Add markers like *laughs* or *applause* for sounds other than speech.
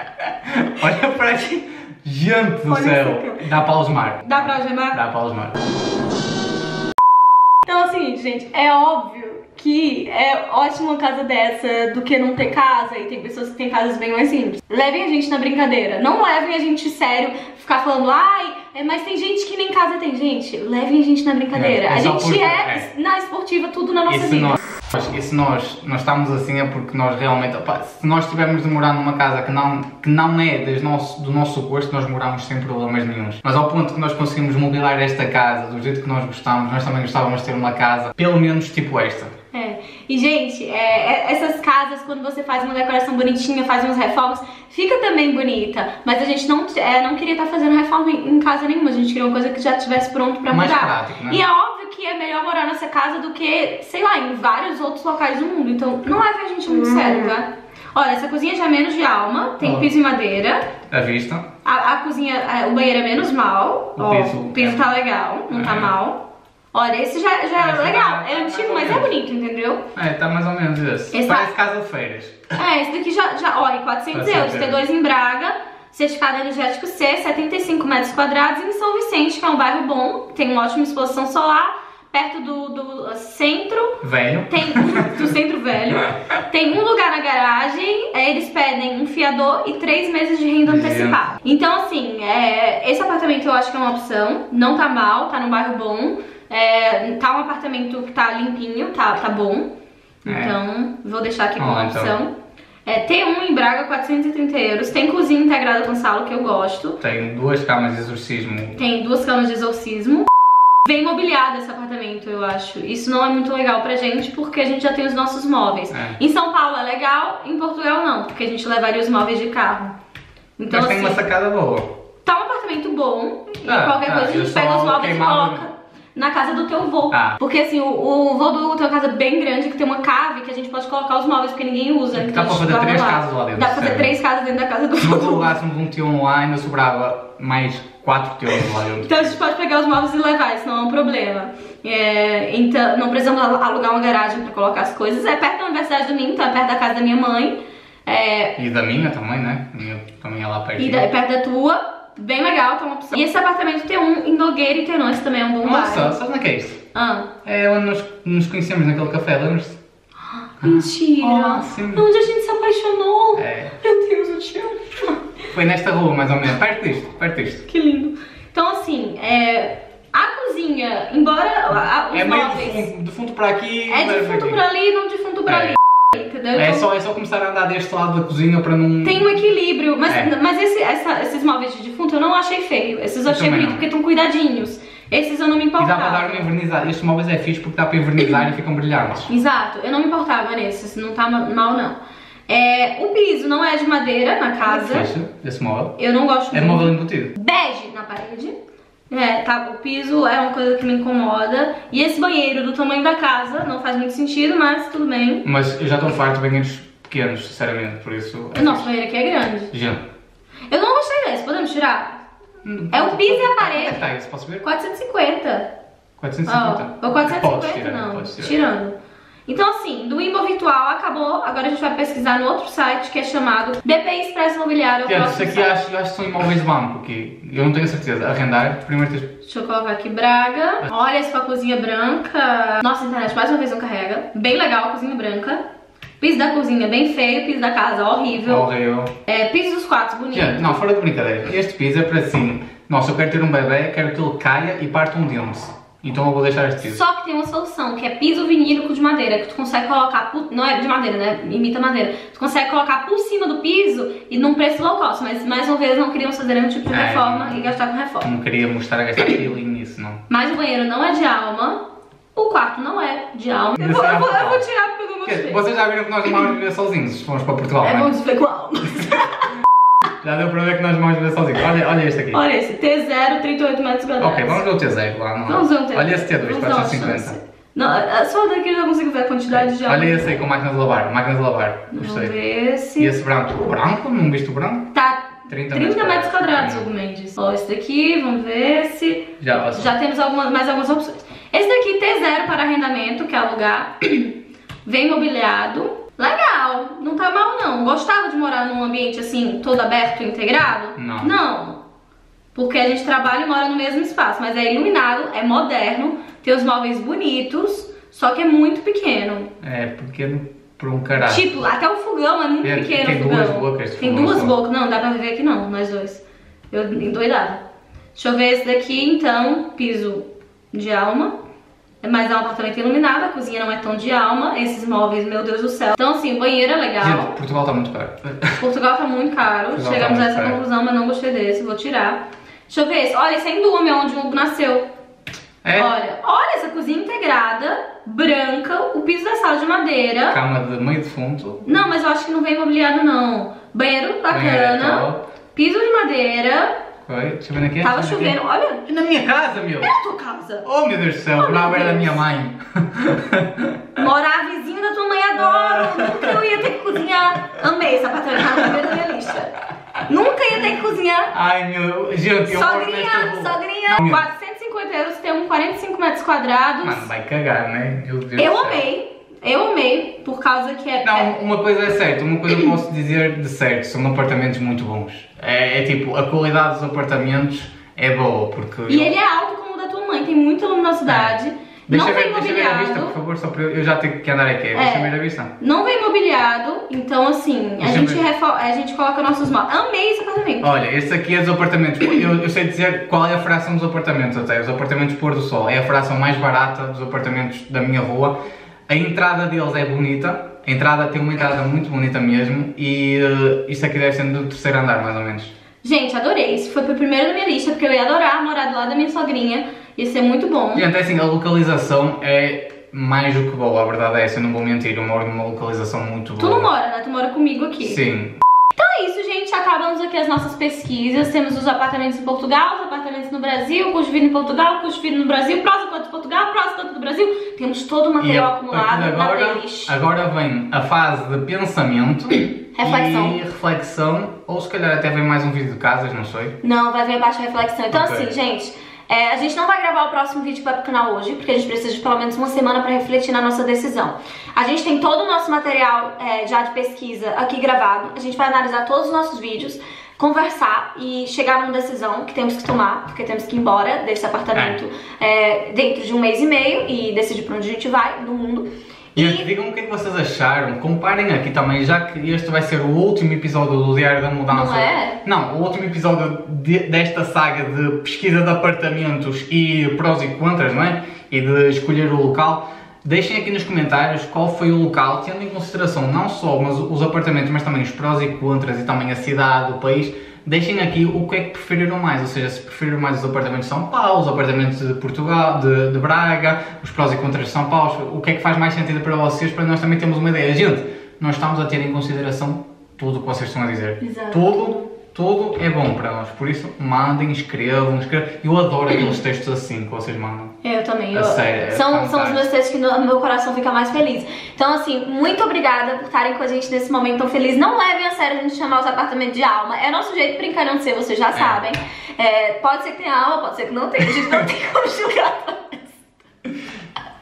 *laughs* Olha para aqui. Gente do Olha céu. Dá para algemar. Dá pra algemar? Dá para algemar. Então é o seguinte, gente, é óbvio que é ótimo uma casa dessa do que não ter casa e tem pessoas que têm casas bem mais simples. Levem a gente na brincadeira, não levem a gente sério, ficar falando, ai, é, mas tem gente que nem casa tem gente. Levem a gente na brincadeira. É, é a só gente porque- é, na esportiva tudo na nossa vida. nós, e se nós, nós estamos assim é porque nós realmente, opá, se nós estivermos de morar numa casa que não, que não é das nosso, do nosso gosto, nós moramos sem problemas nenhums. Mas ao ponto que nós conseguimos mobilar esta casa do jeito que nós gostamos, nós também gostávamos de ter uma casa, pelo menos tipo esta. É. E, gente, é, é- essas casas, quando você faz uma decoração bonitinha, faz umas reformas, fica também bonita. Mas a gente não, é, não queria estar fazendo reforma em, em casa nenhuma. A gente queria uma coisa que já estivesse pronto pra Mais mudar. prático, né? E é óbvio que é melhor morar nessa casa do que, sei lá, em vários outros locais do mundo. Então, não leve a gente muito sério, tá? Olha, essa cozinha já é menos de alma, tem Ó. piso em madeira. À vista. A, a cozinha, a- o banheiro é menos mal. O Ó, piso, o piso é. tá legal, não tá É. mal. Olha, esse já, já é Esse legal. tá- É tá antigo, mas é bonito, entendeu? É, está mais ou menos esse. Esse Parece tá- casa de feiras. É, esse daqui já, já olha, 400 400 euros. Tem dois em Braga, certificado energético C, 75 metros quadrados. Em São Vicente, que é um bairro bom, tem uma ótima exposição solar, perto do, do centro. Velho. Tem *laughs* do centro velho. Tem um lugar na garagem, aí eles pedem um fiador e três meses de renda antecipada. Então, assim, é, esse apartamento eu acho que é uma opção. Não tá mal, tá num bairro bom. É, tá um apartamento que tá limpinho, tá, tá bom. É. Então, vou deixar aqui como então. opção. É, T1 em Braga, 430 euros. Tem cozinha integrada com sala, que eu gosto. Tem duas camas de exorcismo. Tem duas camas de exorcismo. Bem mobiliado esse apartamento, eu acho. Isso não é muito legal pra gente, porque a gente já tem os nossos móveis. É. Em São Paulo é legal, em Portugal não, porque a gente levaria os móveis de carro. Então, Mas tem assim, uma sacada boa. tá um apartamento bom, e Tá, qualquer tá, coisa a gente pega os móveis e coloca na casa do teu vô. Ah. Porque assim, o, o vô do uma casa bem grande, que tem uma cave, que a gente pode colocar os móveis, porque ninguém usa. Dá pra fazer três lá. casas lá dentro, Dá pra fazer três casas dentro da casa do Se nós vô. alugássemos um T1 lá, ainda sobrava mais quatro T1 lá dentro. Então a gente pode pegar os móveis e levar, isso não é um problema. É, então, não precisamos al- alugar uma garagem pra colocar as coisas. É perto da Universidade do Minho, então é perto da casa da minha mãe. É, E da minha também, né? Minha também é lá perto. e da- é perto da tua. Bem legal, tá uma opção. E esse apartamento tem um em Nogueira e Tenóis também é um bom Nossa, bairro. sabe onde é que é isso? Ah, É onde nós nos conhecemos naquele café, lembras-te? *gasps* mentira. Ah, sim. Onde a gente se apaixonou. É. *laughs* Meu Deus, eu te amo. *laughs* Foi nesta rua, mais ou menos, perto disto, perto disto. Que lindo. Então, assim, é, a cozinha, embora a- os É meio móveis... defunto, defunto para aqui. É para defunto aqui. pra ali, não defunto pra É. ali. Entendeu? É Então, só, é só começar a andar deste lado da cozinha para não. Tem um equilíbrio, mas, É. mas esse- essa- esses móveis de defunto eu não achei feio. Esses eu achei bonito porque estão cuidadinhos. Esses eu não me E dá para dar importava. uma. Estes móveis é fixe porque dá para envernizar e ficam brilhantes. *clears throat* Exato, eu não me importava nesses, não tá ma- mal não. É, o piso não é de madeira na casa. Fixe, esse móvel. Eu não gosto É muito. móvel embutido. Bege na parede. É, tá, o piso é uma coisa que me incomoda. E esse banheiro do tamanho da casa não faz muito sentido, mas tudo bem. Mas eu já estou farto de banheiros pequenos, sinceramente, por isso. O nosso banheiro aqui é grande. Gente. Eu não gostei desse, podemos tirar? É o piso e a parede. É tá esse? Posso ver? 450. 450. Ó, ou 450 Podes tirar, não, tirando. Então assim, do Immo Virtual acabou, agora a gente vai pesquisar no outro site que é chamado DP Express Imobiliário. é Gente, próximo isso aqui acho, eu acho que são imóveis banco aqui. Eu não tenho certeza. Arrendar, primeiro tens. Deixa eu colocar aqui Braga. Olha esse com a cozinha branca. Nossa, a internet mais uma vez não carrega. Bem legal a cozinha branca. Piso da cozinha bem feio, piso da casa horrível. Horrível. É, piso dos quartos bonito. Gente, não, fora de brincadeira. Este piso é para assim. Nossa, eu quero ter um bebê, quero que ele caia e parte um dente. Então eu vou deixar este piso. Só que tem uma solução, que é piso vinílico de madeira, que tu consegue colocar, por- não é de madeira, né? Imita madeira. Tu consegue colocar por cima do piso e num preço low cost, mas mais uma vez não queriam fazer nenhum tipo de É. reforma e gastar com reforma. Não queria mostrar a gastar feeling nisso, não. Mas o banheiro não é de alma, o quarto não é de alma. Eu vou, eu vou- eu vou tirar porque eu não gostei. dizer, Vocês já viram que nós não vamos viver sozinhos, se fomos para Portugal, É não bom desver com alma. *laughs* Já deu para ver que nós vamos viver sozinhos. Olha, olha este aqui. Olha esse, T0, 38 metros quadrados. Ok, vamos ver o T0 lá. Não. Vamos ver um T0. Olha esse T2, Vamos dar uma 450. chance. Não, é só daqui eu já consigo ver a quantidade de alma. Olha esse aí com máquina de lavar. Máquina de lavar. Vamos Gostei. ver esse. E esse branco? Branco? Não viste o branco? Tá 30 30 metros quadrados. Hugo Mendes. Ó, esse daqui, vamos ver se. Já, ó, Já temos algumas, mais algumas opções. Esse daqui, T0 para arrendamento, que é alugar. *clears throat* Vem mobiliado. Legal, não tá mal não. Gostava de morar num ambiente assim, todo aberto e integrado? Não. Não. Porque a gente trabalha e mora no mesmo espaço, mas é iluminado, é moderno, tem os móveis bonitos, só que é muito pequeno. É pequeno por um caralho. Tipo, até o fogão é muito É, pequeno. tem fogão. duas bocas Tem duas só. bocas. Não, dá pra viver aqui não, nós dois. Eu endoidada. Deixa eu ver esse daqui, então. Piso de alma. Mas é um apartamento iluminado, a cozinha não é tão de alma. Esses móveis, meu Deus do céu. Então, assim, o banheiro é legal. Gente, Portugal está muito caro. *laughs* Portugal tá muito caro. Portugal Chegamos tá a essa caro. conclusão, mas não gostei desse. Vou tirar. Deixa eu ver esse. Olha, esse é em Dume, onde o Hugo nasceu. É? Olha, olha essa cozinha integrada, branca, o piso da sala de madeira. Cama de meio defunto. Não, mas eu acho que não vem mobiliado, não. Banheiro Banheiro é bacana, piso de madeira, Ver aqui. tava ver aqui. chovendo. Olha, Na minha casa, meu! é a tua casa. Oh meu Deus do céu, Oh, lá era da minha mãe. *laughs* Morar vizinho da tua mãe, adoro. Nunca eu ia ter que cozinhar. Amei esse apartamento, tá no primeiro da minha lista. Nunca ia ter que cozinhar. Ai meu. Gente, eu Sogrinha, sogrinha. Não, 450 euros, tem um 45 metros quadrados. Mano, vai cagar, né? Meu Deus Eu amei, eu amei, por causa que é... Não, uma coisa é certa, uma coisa eu posso dizer de certo, são apartamentos muito bons. É, é tipo, a qualidade dos apartamentos é boa, porque. E ele é alto como o da tua mãe, tem muita luminosidade. Deixa não ver, vem deixa ver a vista, por favor, só para eu, eu já tenho que andar aqui. É. Deixa ver a vista. Não vem mobiliado, então assim, a Deixa eu gente, ver. refo- a gente coloca nossos móveis. Amei esse apartamento. Olha, este aqui é dos apartamentos. Eu, eu sei dizer qual é a fração dos apartamentos até. Os apartamentos Pôr do Sol é a fração mais barata dos apartamentos da minha rua. A entrada deles é bonita. A entrada tem uma entrada muito bonita mesmo. E eh, isto aqui deve ser do terceiro andar, mais ou menos. Gente, adorei. Esse foi pro primeiro da minha lista, porque eu ia adorar morar do lado da minha sogrinha. Ia ser muito bom. Gente, é assim, a localização é mais do que boa, a verdade é essa, eu não vou mentir. Eu moro numa localização muito Tu boa. não mora, né? Tu mora comigo aqui. Sim. Então é isso, gente. Acabamos aqui as nossas pesquisas. Temos os apartamentos em Portugal, os apartamentos no Brasil, custo de vida em Portugal, custo de vida no Brasil, próximo quanto de Portugal, próximo quanto do Brasil. Temos todo o E material a- acumulado aqui na agora, playlist. agora vem a fase de pensamento Reflexão. e reflexão, ou se calhar até vem mais um vídeo de casas, não sei. Não, vai vir abaixo a reflexão. Então, Ok. assim, gente, é, a gente não vai gravar o próximo vídeo vai pro canal hoje, porque a gente precisa de pelo menos uma semana pra refletir na nossa decisão. A gente tem todo o nosso material é, já de pesquisa aqui gravado. A gente vai analisar todos os nossos vídeos, conversar e chegar numa decisão que temos que tomar, porque temos que ir embora desse apartamento é, dentro de um mês e meio e decidir pra onde a gente vai no mundo. E, E- digam o que é que vocês acharam, comparem aqui também, já que este vai ser o último episódio do Diário da Mudança. Não é? Não, o último episódio de- desta saga de pesquisa de apartamentos e prós e contras, não é? E de escolher o local. Deixem aqui nos comentários qual foi o local, tendo em consideração não só os apartamentos, mas também os prós e contras e também a cidade, o país. Deixem aqui o que é que preferiram mais, ou seja, se preferiram mais os apartamentos de São Paulo, os apartamentos de Portugal, de, de Braga, os prós e contras de São Paulo, o que é que faz mais sentido para vocês, para nós também termos uma ideia. Gente, nós estamos a ter em consideração tudo o que vocês estão a dizer. Exato. Tudo, tudo é bom para nós, por isso mandem, escrevam, escrevam. Eu adoro aqueles *laughs* textos assim que vocês mandam. Eu também. Eu- sério, é são, são os meus textos que no meu coração fica mais feliz. Então, assim, muito obrigada por estarem com a gente nesse momento tão feliz. Não levem a sério a gente chamar os apartamentos de alma. É nosso jeito de brincar não ser, vocês já sabem. É, pode ser que tenha alma, pode ser que não tenha. A gente não tem como julgar.